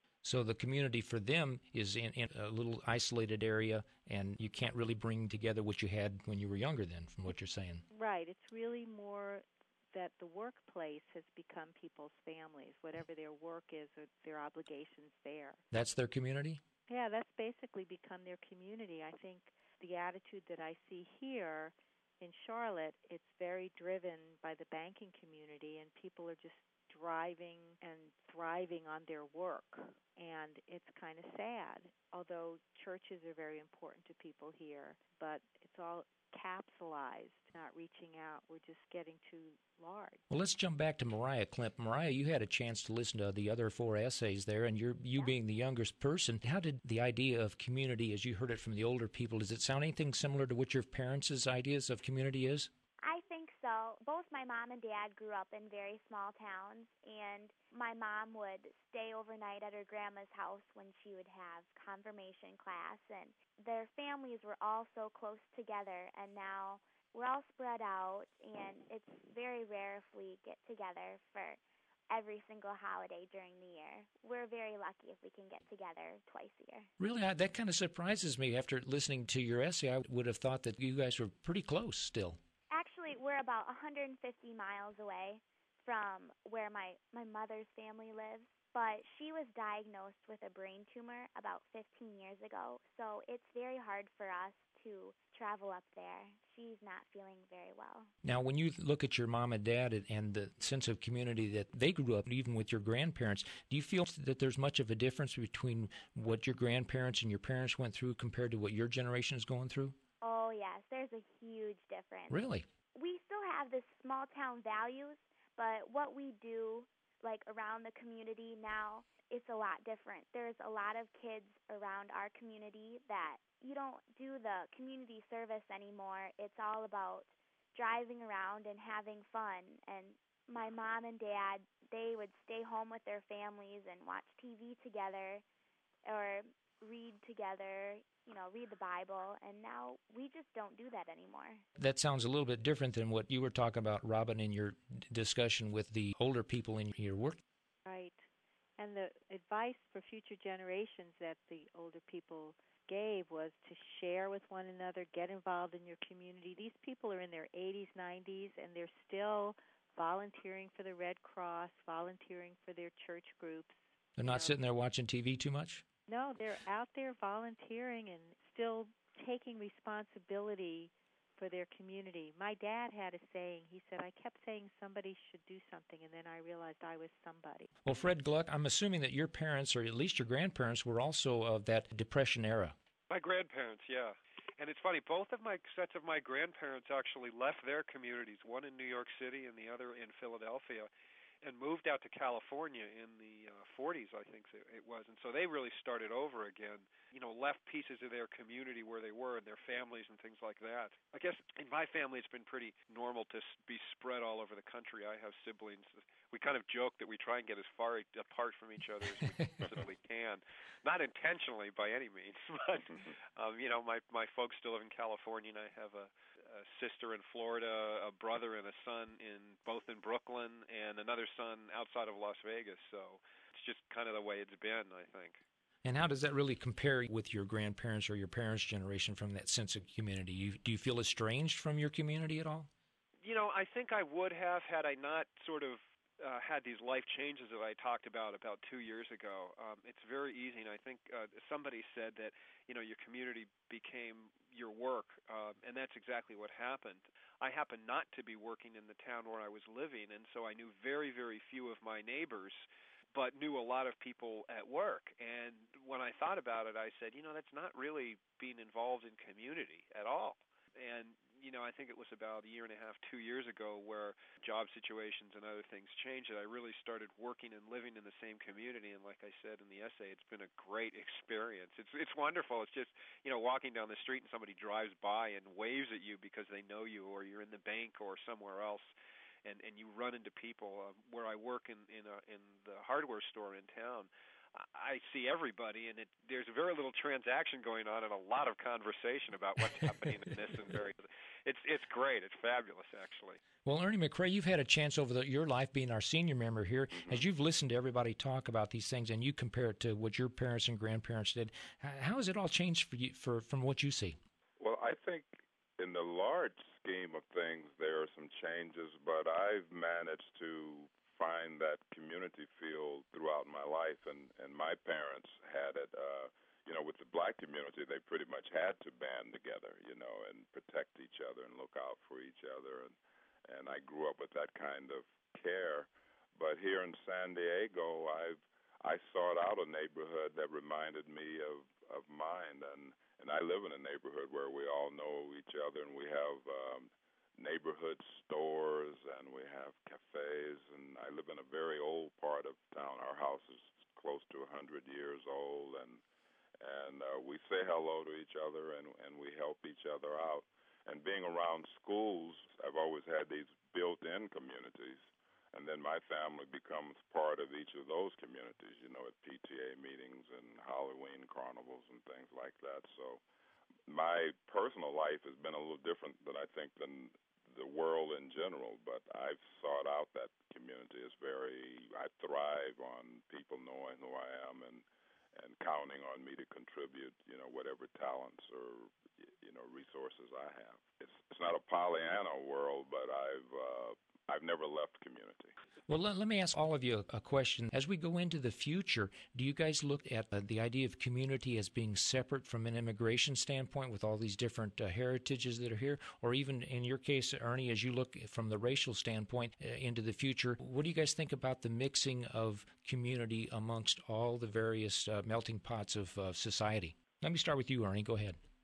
so the community for them is in, in, a little isolated area, and you can't really bring together what you had when you were younger. Then, from what you're saying, right? It's really more that the workplace has become people's families. Whatever their work is, or their obligations there. That's their community. Yeah, that's basically become their community. I think the attitude that I see here in Charlotte, it's very driven by the banking community, and people are just driving and thriving on their work. And it's kind of sad, although churches are very important to people here, but it's all capsulized, not reaching out. We're just getting too large. Well, let's jump back to Mariah Klimp. Mariah, you had a chance to listen to the other four essays there, and you're you yeah. being the youngest person. How did the idea of community, as you heard it from the older people, does it sound anything similar to what your parents' ideas of community is? Mom and dad grew up in very small towns, and my mom would stay overnight at her grandma's house when she would have confirmation class, and their families were all so close together, and now we're all spread out, and it's very rare if we get together for every single holiday during the year. We're very lucky if we can get together twice a year. Really, that kind of surprises me. After listening to your essay, I would have thought that you guys were pretty close still we're about 150 miles away from where my my mother's family lives but she was diagnosed with a brain tumor about 15 years ago so it's very hard for us to travel up there. She's not feeling very well. Now when you look at your mom and dad and the sense of community that they grew up even with your grandparents do you feel that there's much of a difference between what your grandparents and your parents went through compared to what your generation is going through? Oh yes there's a huge difference. Really have this small town values, but what we do like around the community now, it's a lot different. There's a lot of kids around our community that you don't do the community service anymore. It's all about driving around and having fun. And my mom and dad, they would stay home with their families and watch TV together or read together, you know, read the Bible, and now we just don't do that anymore. That sounds a little bit different than what you were talking about, Robin, in your discussion with the older people in your work. Right. And the advice for future generations that the older people gave was to share with one another, get involved in your community. These people are in their 80s, 90s, and they're still volunteering for the Red Cross, volunteering for their church groups. They're not you know. sitting there watching TV too much? No, they're out there volunteering and still taking responsibility for their community. My dad had a saying. He said, I kept saying somebody should do something, and then I realized I was somebody. Well, Fred Gluck, I'm assuming that your parents, or at least your grandparents, were also of that Depression era. My grandparents, yeah. And it's funny, both of my sets of my grandparents actually left their communities, one in New York City and the other in Philadelphia and moved out to California in the uh, 40s, I think it was. And so they really started over again, you know, left pieces of their community where they were and their families and things like that. I guess in my family, it's been pretty normal to be spread all over the country. I have siblings. We kind of joke that we try and get as far apart from each other as we possibly can. Not intentionally by any means, but, um, you know, my, my folks still live in California, and I have a a sister in Florida, a brother and a son in both in Brooklyn, and another son outside of Las Vegas. So it's just kind of the way it's been, I think. And how does that really compare with your grandparents or your parents' generation from that sense of community? You, do you feel estranged from your community at all? You know, I think I would have had I not sort of uh, had these life changes that I talked about about two years ago. Um, it's very easy, and I think uh, somebody said that you know your community became your work, uh, and that's exactly what happened. I happened not to be working in the town where I was living, and so I knew very, very few of my neighbors but knew a lot of people at work. And when I thought about it, I said, you know, that's not really being involved in community at all. And you know, I think it was about a year and a half, two years ago, where job situations and other things changed, that I really started working and living in the same community. And like I said in the essay, it's been a great experience. It's it's wonderful. It's just you know walking down the street and somebody drives by and waves at you because they know you, or you're in the bank or somewhere else and and you run into people. Uh, where I work in in a, in the hardware store in town, I see everybody, and it, there's very little transaction going on, and a lot of conversation about what's happening in this and very. It's it's great. It's fabulous, actually. Well, Ernie McCray, you've had a chance over the, your life being our senior member here, mm-hmm. as you've listened to everybody talk about these things, and you compare it to what your parents and grandparents did. How has it all changed for you, for from what you see? Well, I think in the large scheme of things, there are some changes, but I've managed to find that community feel throughout my life, and and my parents had it. Uh, you know, with the black community, they pretty much had to band together, you know, and protect each other and look out for each other, and and I grew up with that kind of care. But here in San Diego, I've I sought out a neighborhood that reminded me of of mine, and and I live in a neighborhood where we all know each other, and we have um, neighborhood stores and we have cafes. And I live in a very old part of town. Our house is close to a 100 years old, and and uh, we say hello to each other and and we help each other out. And being around schools, I've always had these built-in communities and then my family becomes part of each of those communities, you know, at PTA meetings and Halloween carnivals and things like that. So my personal life has been a little different than I think than the world in general, but I've sought out that community. It's very I thrive on people knowing who I am and and counting on me to contribute, you know, whatever talents or you know resources I have. It's it's not a Pollyanna world, but I've uh, I've never left community. Well, let, let me ask all of you a question. As we go into the future, do you guys look at uh, the idea of community as being separate from an immigration standpoint with all these different uh, heritages that are here? Or even in your case, Ernie, as you look from the racial standpoint uh, into the future, what do you guys think about the mixing of community amongst all the various uh, melting pots of uh, society? Let me start with you, Ernie. Go ahead.